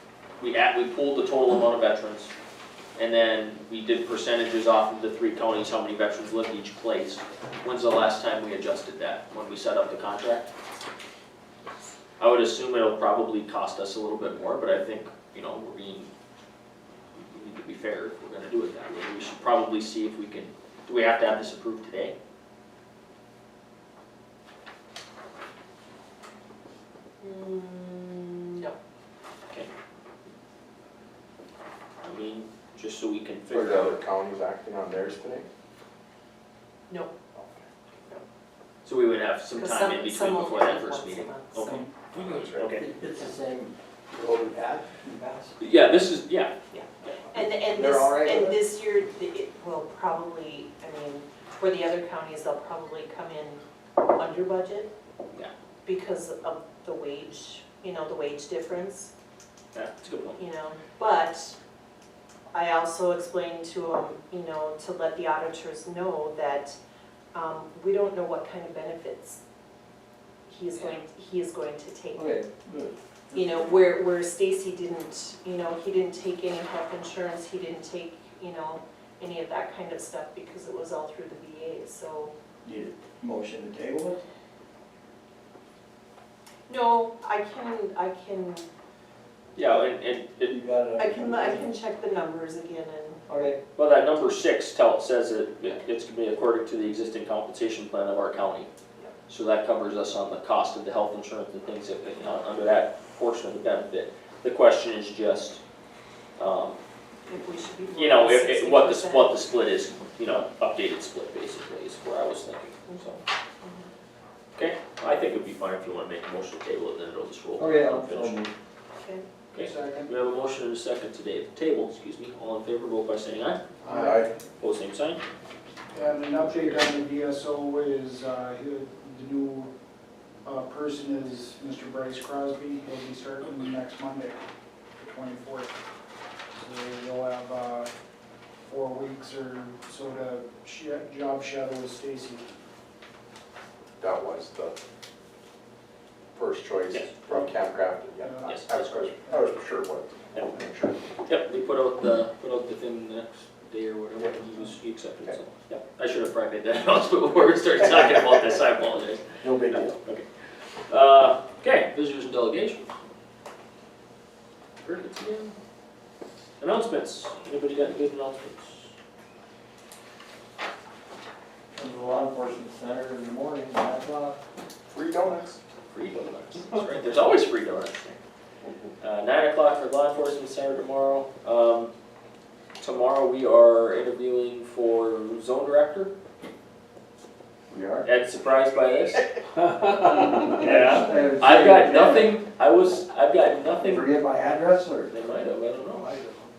we at, we pulled the total amount of veterans. And then we did percentages off of the three counties, how many veterans lived each place. When's the last time we adjusted that? When we set up the contract? I would assume it'll probably cost us a little bit more, but I think, you know, we're being, we need to be fair if we're gonna do it that way. We should probably see if we can, do we have to have this approved today? Mm, I mean, just so we can For figure the out. other counties acting on theirs today? No, So we would have some because time in some, between some will before get that it once first a meeting. month, so. Okay. That's right. Okay. It's the same road we had in the past. Yeah, this is, yeah, And, and They're this, all right and with it? this year, the- it will probably, I mean, for the other counties, they'll probably come in under budget. Yeah. Because of the wage, you know, the wage difference, yeah, it's a good point. you know, but I also explained to them, you know, to let the auditors know that, um, we don't know what kind of benefits he is going, he is going to take Okay, good. you know, where, where Stacy didn't, you know, he didn't take any health insurance, he didn't take, you know, any of that kind of stuff because it was all through the VA, so. Need a motion to table it? No, I can, I can, Yeah, and, and, it You got it? I can, I can check the numbers again and, Okay, well, that number six tell, says that it- it's gonna be according to the existing compensation plan of our county. Yep. So that covers us on the cost of the health insurance and things that, you know, under that portion of the benefit. The question is just, um, if we should be. you know, if, sixty if, what the, percent. what the split is, you know, updated split basically is where I was thinking, so. Mm-hmm. Okay, I think it'd be fine if you wanna make a motion to table it, then it'll just roll. okay, I'll, Finish. Oh, I'll move. Okay. Okay. Second. We have a motion and a second today at the table, excuse me, all in favor, vote by saying aye, Aye. pose same sign. And an update on the DSO is, uh, he- the new, uh, person is Mr. Bryce Crosby, he'll be starting next Monday, the twenty-fourth. So you'll have, uh, four weeks or so to sha- job shadow with Stacy. That was the first choice Yes. from Camp Crafton, yeah. Yes. I was question, I was sure what. Yep. Sure. Yep, they put out the, put out the thing the next day or whatever, and he was, he accepted, so, yep. I should have probably made that announcement before we started talking about this, I apologize. No big deal. Uh, okay, visitors and delegations. Heard it again. Announcements, anybody got any good announcements? Come to the law enforcement center in the morning, nine o'clock. Free donuts. Free donuts, that's right, there's always free donuts Uh, nine o'clock for law enforcement center tomorrow. Um, tomorrow we are interviewing for zone director. We are? Ed surprised by this? Yeah. I've got nothing, I was, I've got nothing, Forget my address or? they might have, I don't know. I don't.